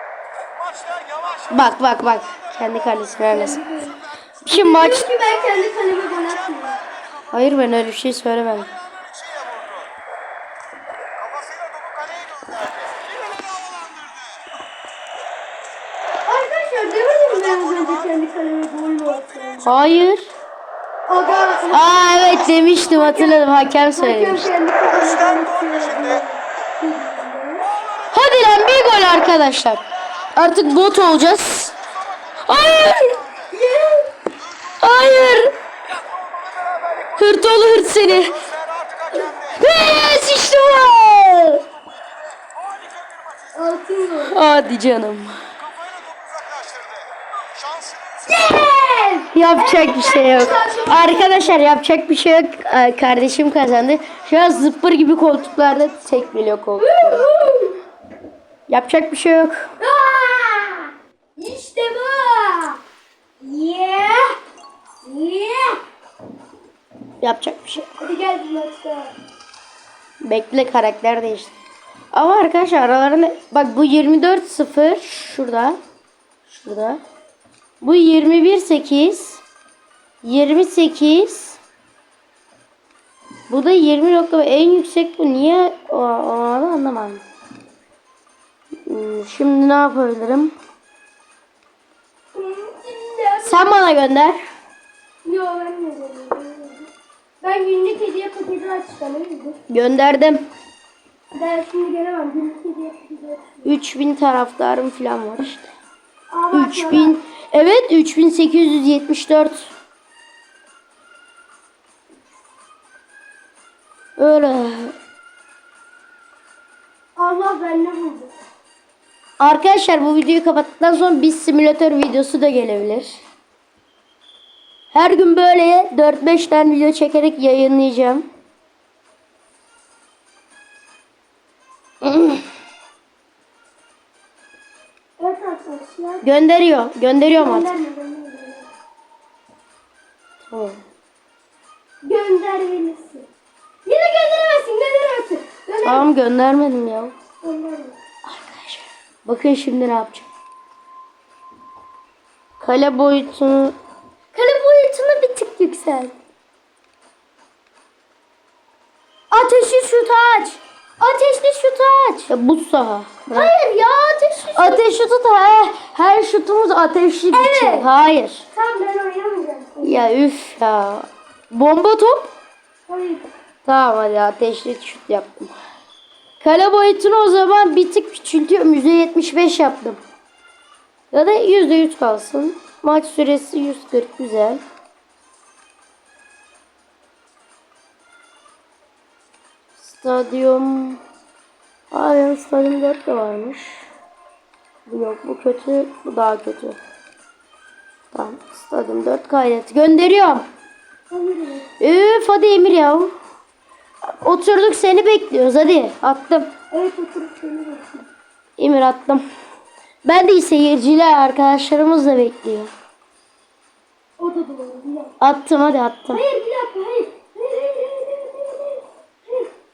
Maçta yavaş Bak bak bak. Kendi kalesine öylesin. Şimdi maç... Diyor ki ben kendi kaleme gol atmıyorum. Hayır ben öyle bir şey söylemedim. ayağının içiyle vurdu. Kafasıyla topu kaleye gönderdi. Yine havalandırdı. Arkadaşlar demedim mi ben az önce kendi kaleme gol mü atıyorum? Hayır. Aa evet demiştim hatırladım. Hakem söylemiş. Hadi lan bir gol arkadaşlar. Artık bot olacağız. Hayır. Hayır. Hırt oğlu hırt seni. Yes işte bu. Altın gol. Hadi canım. Kafayla topu uzaklaştırdı. Şansını Yes! Yapacak bir şey yok. Arkadaşlar yapacak bir şey yok. Kardeşim kazandı. Şu an zıppır gibi koltuklarda tek biliyor koltukları. Yapacak bir şey yok. İşte bu. Yeah! Yeah! Yapacak bir şey yok. Hadi gel. Bekle karakter değişti. Ama arkadaşlar aralarında bak bu 24-0 şurada. Şurada. Bu 21-8 28 Bu da 20 nokta en yüksek bu. Niye o, o anlamadım. Hmm, Şimdi ne yapabilirim? Sen bana gönder. Yo ben ne dedim? Ben günlük hediye paketi açacağım. Gönderdim. Ben şimdi gelemem. Günlük hediye paketi açacağım. 3000 taraftarım falan var işte. Aa, bak, 3000 evet 3874 Öyle. Allah ben ne buldum? Arkadaşlar bu videoyu kapattıktan sonra bir simülatör videosu da gelebilir. Her gün böyle 4-5 tane video çekerek yayınlayacağım. Gönderiyor. Gönderiyorum artık. Gönderme gönderme. Tamam. Göndermelisin. Yine gönderemezsin gönderemezsin. Gönder. Tamam göndermedim ya. Gönderme. Bakın şimdi ne yapacağım. Kale boyutunu Kale boyutunu bir tık yükselt. Ateşli şut aç. Ateşli şut aç. ya buz saha. Hayır ya ateşli şut. Ateş şutu da he, her şutumuz ateşli Evet. geçiyor. Hayır. Tamam ben oynamayacağım. Ya üf ya. Bomba top. Hayır. Tamam hadi ateşli şut yaptım. Kale boyutunu o zaman bir tık küçültüyorum. %75 yaptım. Ya da %100 kalsın. Maç süresi 140 güzel. Stadyum. Aa benim stadyum 4 de varmış. Bu yok bu kötü. Bu daha kötü. Tamam stadyum 4 kaydet. Gönderiyorum. Üf hadi Emir ya. Oturduk seni bekliyoruz hadi. Attım. Evet oturup seni bekliyorum. Emir attım. Ben de seyirciler arkadaşlarımız da bekliyor. O da doğru. Attım hadi attım. Hayır bir